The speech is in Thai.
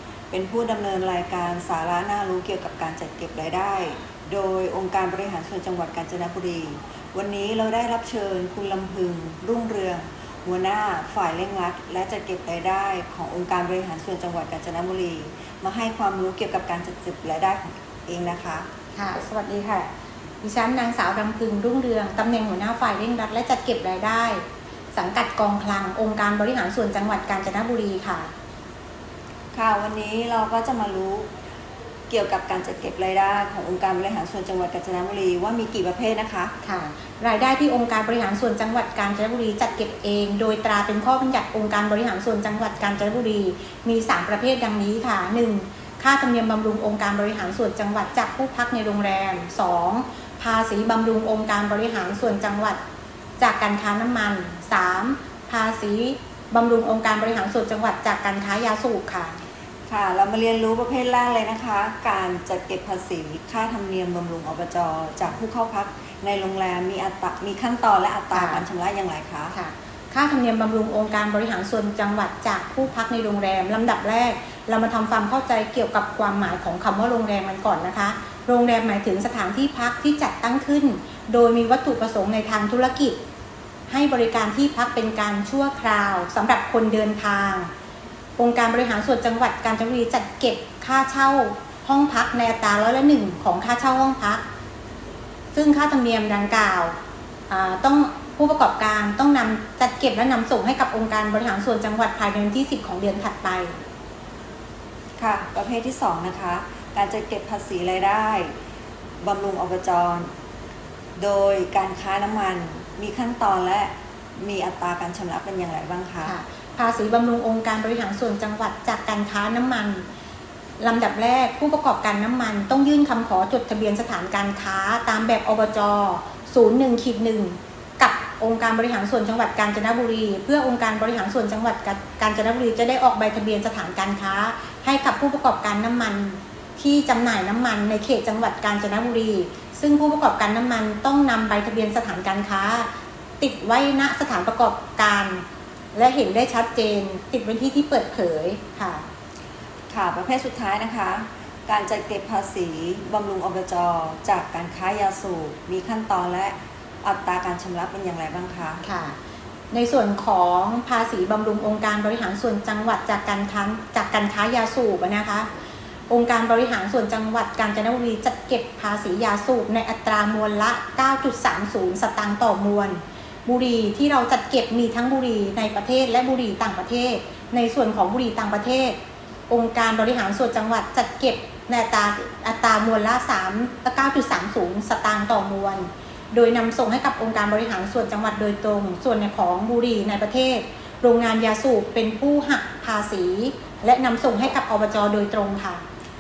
เป็นผู้ดำเนินรายการสาระน่ารู้เกี่ยวกับการจัดเก็บรายได้ โดยองค์การบริหารส่วนจังหวัดกาญจนบุรี วันนี้เราได้รับเชิญคุณลำพึง รุ่งเรือง หัวหน้าฝ่ายเร่งรัด และจัดเก็บรายได้ขององค์การบริหารส่วนจังหวัดกาญจนบุรี มาให้ความรู้เกี่ยวกับการจัดเก็บรายได้ของเองนะคะ ค่ะ สวัสดีค่ะ ดิฉันนางสาวรำพึงรุ่งเรืองตำแหน่งหัวหน้าฝ่ายเร่งรัด และจัดเก็บรายได้ สังกัดกองคลังองค์การบริหารส่วนจังหวัดกาญจนบุรีค่ะ ค่ะวันนี้เราก็จะมารู้เกี่ยวกับการจัดเก็บรายได้ขององค์การบริหารส่วนจังหวัดกาญจนบุรีว่ามีกี่ประเภทนะคะค่ะ รายได้ที่องค์การบริหารส่วนจังหวัดกาญจนบุรีจัดเก็บเอง โดยตราเป็นข้อบัญญัติองค์การบริหารส่วนจังหวัดกาญจนบุรี มี 3 ประเภทดังนี้ค่ะ 1. ค่าธรรมเนียมบำรุงองค์การบริหารส่วนจังหวัดจากผู้พักในโรงแรม 2. ภาษีบำรุงองค์การบริหารส่วนจังหวัด จากการค้าน้ำมัน 3. ภาษีบำรุงองค์การบริหารส่วนจังหวัดจากการค้ายาสูบค่ะ ค่ะ เรามาเรียนรู้ประเภทแรกเลยนะคะ การจัดเก็บภาษีค่าธรรมเนียมบำรุงอบจจากผู้เข้าพักในโรงแรมมีอัตรามีขั้นตอนและอัตราค่ะ การชำระอย่างไรคะ ค่ะ ค่าธรรมเนียมบำรุงองค์การบริหารส่วนจังหวัดจากผู้พักในโรงแรมลำดับแรก เรามาทำความเข้าใจเกี่ยวกับความหมายของคำว่าโรงแรมกันก่อนนะคะ โรงแรมหมายถึงสถานที่พักที่จัดตั้งขึ้น โดยมีวัตถุประสงค์ในทางธุรกิจ ให้บริการที่พักเป็นการชั่วคราวสำหรับคนเดินทาง องค์การบริหารส่วนจังหวัดกาญจนบุรีจัดเก็บค่าเช่าห้องพักในอัตราร้อยละหนึ่งของค่าเช่าห้องพัก ซึ่งค่าธรรมเนียมดังกล่าวต้องผู้ประกอบการต้องนำจัดเก็บและนำส่งให้กับองค์การบริหารส่วนจังหวัดภายในวันที่ 10 ของเดือนถัดไป ค่ะ ประเภทที่สองนะคะ การจัดเก็บภาษีรายได้บำรุงอบจโดยการค้าน้ำมัน มีขั้นตอนและมีอัตราการชำระเป็นอย่างไรบ้างคะ ค่ะภาษีบำรุงองค์การบริหารส่วนจังหวัดจากการค้าน้ำมันลำดับแรกผู้ประกอบการน้ำมันต้องยื่นคำขอจดทะเบียนสถานการค้าตามแบบอบจ 01ขีด1กับองค์การบริหารส่วนจังหวัดกาญจนบุรี เพื่อองค์การบริหารส่วนจังหวัดกากาญจนบุรีจะได้ออกใบทะเบียนสถานการค้า ให้กับผู้ประกอบการน้ำมัน ที่จำหน่ายน้ำมันในเขตจังหวัดกาญจนบุรี ซึ่งผู้ประกอบการน้ำมันต้องนำใบทะเบียนสถานการค้า ติดไว้ณสถานประกอบการ และเห็นได้ชัดเจน ติดไว้ที่ที่เปิดเผยค่ะ ค่ะประเภทสุดท้ายนะคะ การจัดเก็บภาษีบำรุงอบจจากการค้ายาสูบมีขั้นตอนและอัตราการชำระเป็นอย่างไรบ้างคะค่ะในส่วนของภาษีบำรุงองค์การบริหารส่วนจังหวัดจากการค้าจากการค้ายาสูบอะนะคะ องค์การบริหารส่วนจังหวัดกาญจนบุรีจัดเก็บภาษียาสูบในอัตรามวลละ 9.30 สตางค์ต่อมวล บุหรี่ที่เราจัดเก็บมีทั้งบุหรี่ในประเทศและบุหรี่ต่างประเทศ ในส่วนของบุหรี่ต่างประเทศ องค์การบริหารส่วนจังหวัดจัดเก็บในอัตราอัตรามวลละ 3 9.30 สตางค์ต่อมวล โดยนำส่งให้กับองค์การบริหารส่วนจังหวัดโดยตรง ส่วนในของบุหรี่ในประเทศ โรงงานยาสูบเป็นผู้หักภาษี และนำส่งให้กับอบจโดยตรงค่ะ